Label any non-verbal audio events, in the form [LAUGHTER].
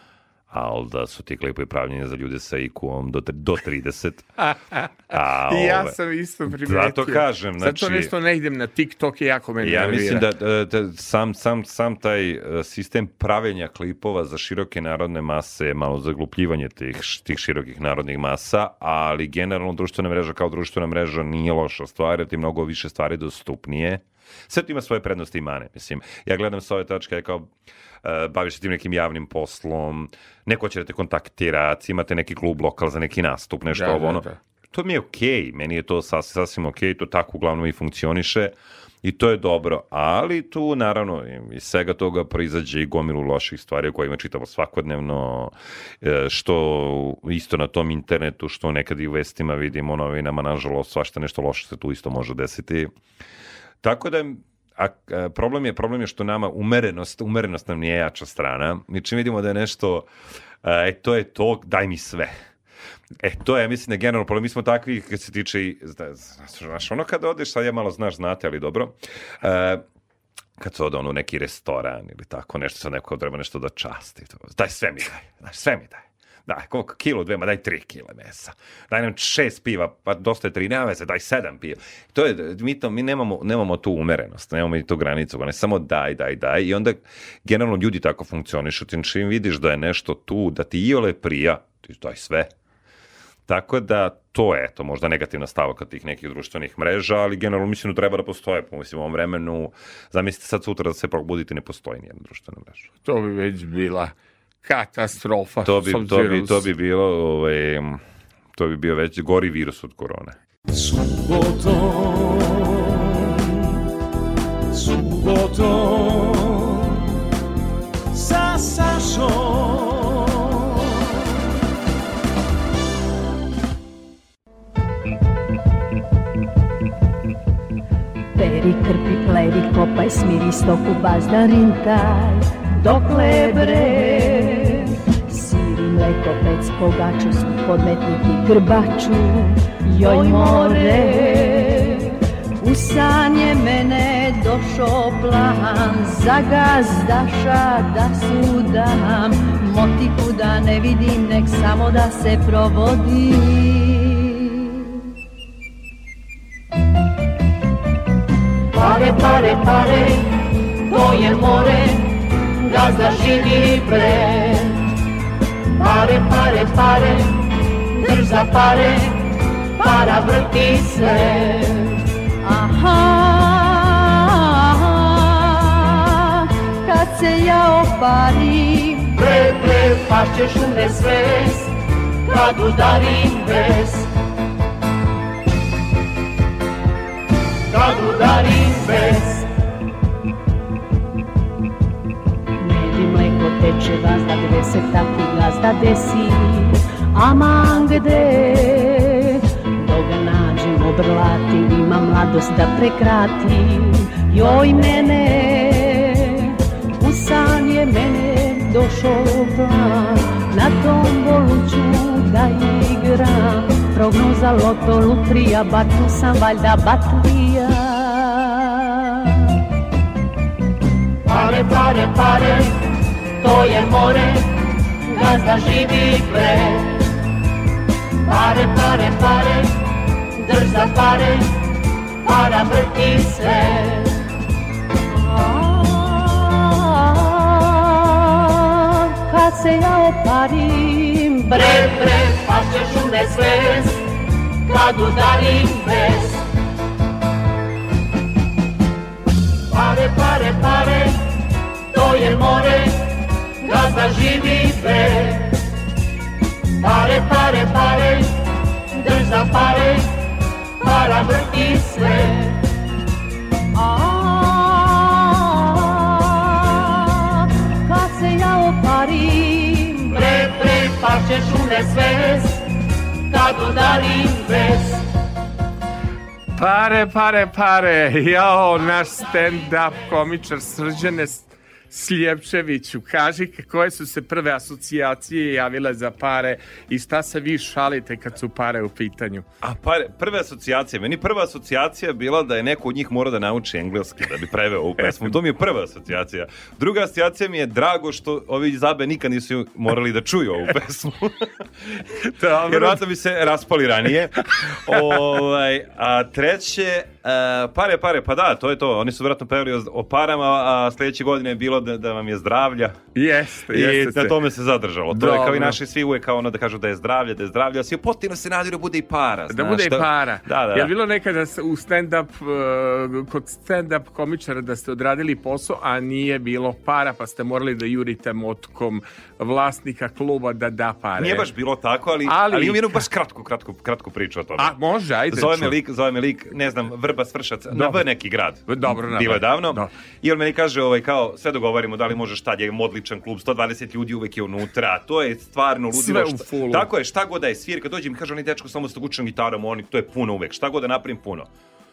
ali da su ti klipovi pravljeni za ljude sa IQ-om do, do 30. [LAUGHS] A, I ja sam isto primetio. Zato kažem, Zato znači- nešto ne idem na TikTok i jako me Ja nervira. mislim da, da, da sam, sam, sam taj e, sistem pravenja klipova za široke narodne mase je malo zaglupljivanje tih, tih širokih narodnih masa, ali generalno društvena mreža kao društvena mreža nije loša stvar, jer ti mnogo više stvari dostupnije. Sve to ima svoje prednosti i mane, mislim. Ja gledam sa ove tačke kao e, baviš se tim nekim javnim poslom, neko će da te kontaktirati, imate neki klub lokal za neki nastup, nešto Da, ovo, da, ono. da. To mi je okej, meni je to sas, sasvim okej, to tako uglavnom i funkcioniše i to je dobro, ali tu naravno iz svega toga proizađe i gomilu loših stvari o kojima čitamo svakodnevno, e, što isto na tom internetu, što nekad i u vestima vidimo, novinama, nažalost, svašta nešto loše se tu isto može desiti. Tako da a, problem je problem je što nama umerenost, umerenost nam nije jača strana. Mi čim vidimo da je nešto e to je to, daj mi sve. E, to je, mislim da generalno problem. Mi smo takvi kad se tiče, i- zna- znaš, ono kada odeš, sad ja malo znaš, znate, ali dobro, e, kad se ode ono neki restoran ili tako nešto, sad neko treba nešto da časti. To, daj sve mi daj, znaš, sve mi daj. Daj, koliko, kilo, dve, ma daj tri kile mesa. Daj nam šest piva, pa dosta je tri, nema veze, daj sedam piva. To je, mi, to, mi nemamo, nemamo tu umerenost, nemamo i tu granicu, ne samo daj, daj, daj. I onda generalno ljudi tako funkcionišu. Ti čim vidiš da je nešto tu, da ti iole prija, ti daj sve Tako da to je eto možda negativna stavka tih nekih društvenih mreža, ali generalno mislim da treba da postoje, po mislim u ovom vremenu, zamislite sad sutra da se probudite ne postoji nijedna društvena mreža. To bi već bila katastrofa. To bi, to bi, to bi bilo, ovaj, to bi bio već gori virus od korone. Subotom, subotom Sa Sašom Peri, krpi, plevi, kopaj, smiri stoku, bazdarin taj, dokle bre? Mleko, pec, pogaču, podmetnik i grbaču, joj more. U san je mene došao plan, za gazdaša da sudam, motiku da ne vidim, nek samo da se provodi. Pare, pare, pare, to je more, gazda živi bre. Pare, pare, pare, drž za pare, para vrti se. Aha, kad se ja oparim, Bre, bre, pašćeš u nesves, kad udarim bes. Kad udarim bes. med mleko teče gazda, gde se taki gazda desi, aman gde, dok ga nađem obrlatim, ima mladost da prekratim, joj mene, u san je mene došao plan, na tombolu ću da igram, prognoza loto, lutrija, batu sam valjda batrija. Pare, pare, pare, to je more, gazda živi bre. Pare, pare, pare, drž za pare, para vrti se. A, kad se ja oparim, Bre, bre, pašćeš u nesvest, kad udarim bes. Pare, pare, pare, to je more, gazda živi bre. Pare, pare, pare, drž za pare, para vrti se. a, kad se ja oparim, Bre, bre, pašćeš u nesvest, kad udarim bes. Pare, pare, pare. Jao, naš stand-up komičar Srđane Sljepčeviću, kaži koje su se prve asocijacije javile za pare i šta se vi šalite kad su pare u pitanju? A pare, prve asocijacije, meni prva asocijacija bila da je neko od njih mora da nauči engleski da bi preveo ovu pesmu. To mi je prva asocijacija. Druga asocijacija mi je drago što ovi iz Abe nikad nisu morali da čuju ovu pesmu. Vjerojatno bi se raspali ranije. ovaj, a treće, e, pare, pare, pa da, to je to. Oni su vjerojatno pevali o, o parama, a sljedeće godine je bilo da, da vam je zdravlja. Jeste, I jeste. na tome se zadržalo. To je kao i Dobro. naši svi uvek kao ono da kažu da je zdravlje, da je zdravlje, a svi potpuno se nadiru da bude i para. Da znaš, bude i para. Da, da, da. li bilo nekada s- u stand-up, uh, kod stand-up komičara da ste odradili posao, a nije bilo para, pa ste morali da jurite motkom vlasnika kluba da da pare? Nije baš bilo tako, ali, ali... Ali- imam jednu baš kratku, kratku, kratku priču o tome. A, može, ajde. Zove me lik, zove me lik, ne znam, Vrba Svršac, na. V neki grad. Dobro, na Bilo je davno. Da. I on meni kaže, ovaj, kao, sve dogovarimo, da li možeš tad, je odličan klub, 120 ljudi uvek je unutra, to je stvarno ludilo. Sve. Tako je, šta god da je svirka, dođe mi kaže, oni dečko samo s učnom gitarom, oni, to je puno uvek, šta god da napravim, puno.